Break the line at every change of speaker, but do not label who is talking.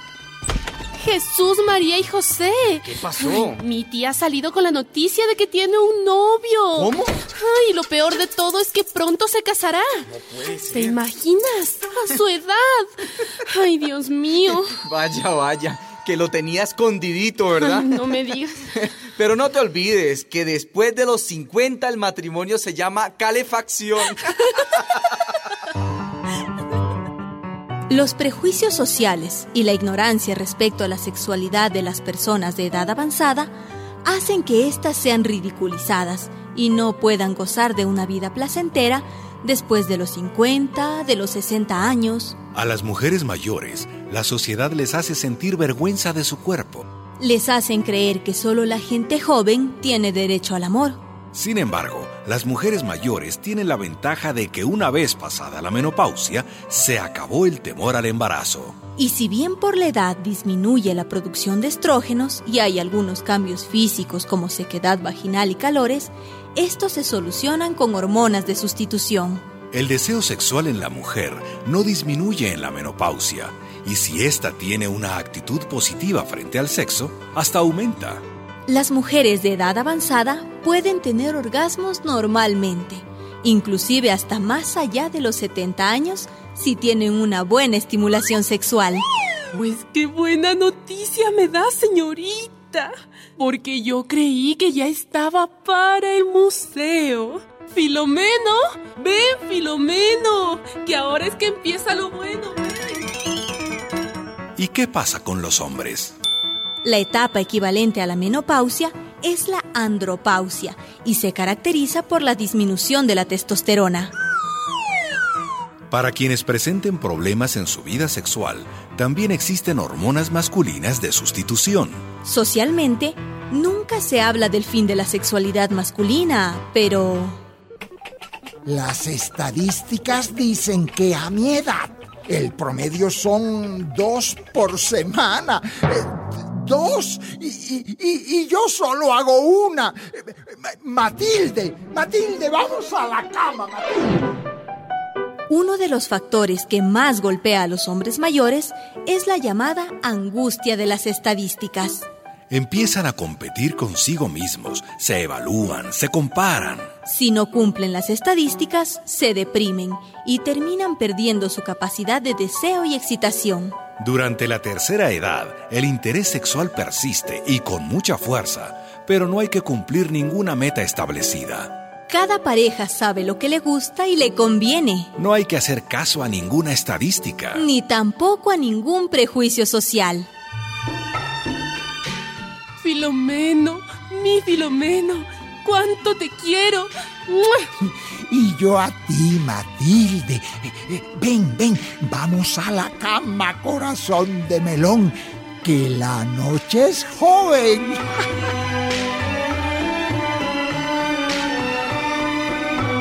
Jesús, María y José.
¿Qué pasó?
mi tía ha salido con la noticia de que tiene un novio.
¿Cómo?
Ay, lo peor de todo es que pronto se casará.
No puede ser.
¿Te imaginas? A su edad. Ay, Dios mío.
Vaya, vaya, que lo tenía escondidito, ¿verdad?
Ay, no me digas.
Pero no te olvides que después de los 50 el matrimonio se llama calefacción.
Los prejuicios sociales y la ignorancia respecto a la sexualidad de las personas de edad avanzada hacen que éstas sean ridiculizadas y no puedan gozar de una vida placentera después de los 50, de los 60 años.
A las mujeres mayores, la sociedad les hace sentir vergüenza de su cuerpo.
Les hacen creer que solo la gente joven tiene derecho al amor.
Sin embargo, las mujeres mayores tienen la ventaja de que una vez pasada la menopausia, se acabó el temor al embarazo.
Y si bien por la edad disminuye la producción de estrógenos y hay algunos cambios físicos como sequedad vaginal y calores, estos se solucionan con hormonas de sustitución.
El deseo sexual en la mujer no disminuye en la menopausia, y si ésta tiene una actitud positiva frente al sexo, hasta aumenta.
Las mujeres de edad avanzada pueden tener orgasmos normalmente, inclusive hasta más allá de los 70 años si tienen una buena estimulación sexual.
Pues qué buena noticia me da, señorita. Porque yo creí que ya estaba para el museo. Filomeno, ven, Filomeno, que ahora es que empieza lo bueno. ven.
¿Y qué pasa con los hombres?
La etapa equivalente a la menopausia es la andropausia y se caracteriza por la disminución de la testosterona.
Para quienes presenten problemas en su vida sexual, también existen hormonas masculinas de sustitución.
Socialmente, nunca se habla del fin de la sexualidad masculina, pero...
Las estadísticas dicen que a mi edad el promedio son dos por semana. Dos. Y, y- y- y yo solo hago una. Matilde, Matilde, vamos a la cama, Matilde.
Uno de los factores que más golpea a los hombres mayores es la llamada angustia de las estadísticas.
Empiezan a competir consigo mismos, se evalúan, se comparan.
Si no cumplen las estadísticas, se deprimen y terminan perdiendo su capacidad de deseo y excitación.
Durante la tercera edad, el interés sexual persiste y con mucha fuerza, pero no hay que cumplir ninguna meta establecida.
Cada pareja sabe lo que le gusta y le conviene,
No hay que hacer caso a ninguna estadística.
ni tampoco a ningún prejuicio social.
Filomeno, mi Filomeno, cuánto te quiero.
Y yo a ti, Matilde. Eh, eh, Ven, ven, vamos a la cama, corazón de melón, que la noche es joven.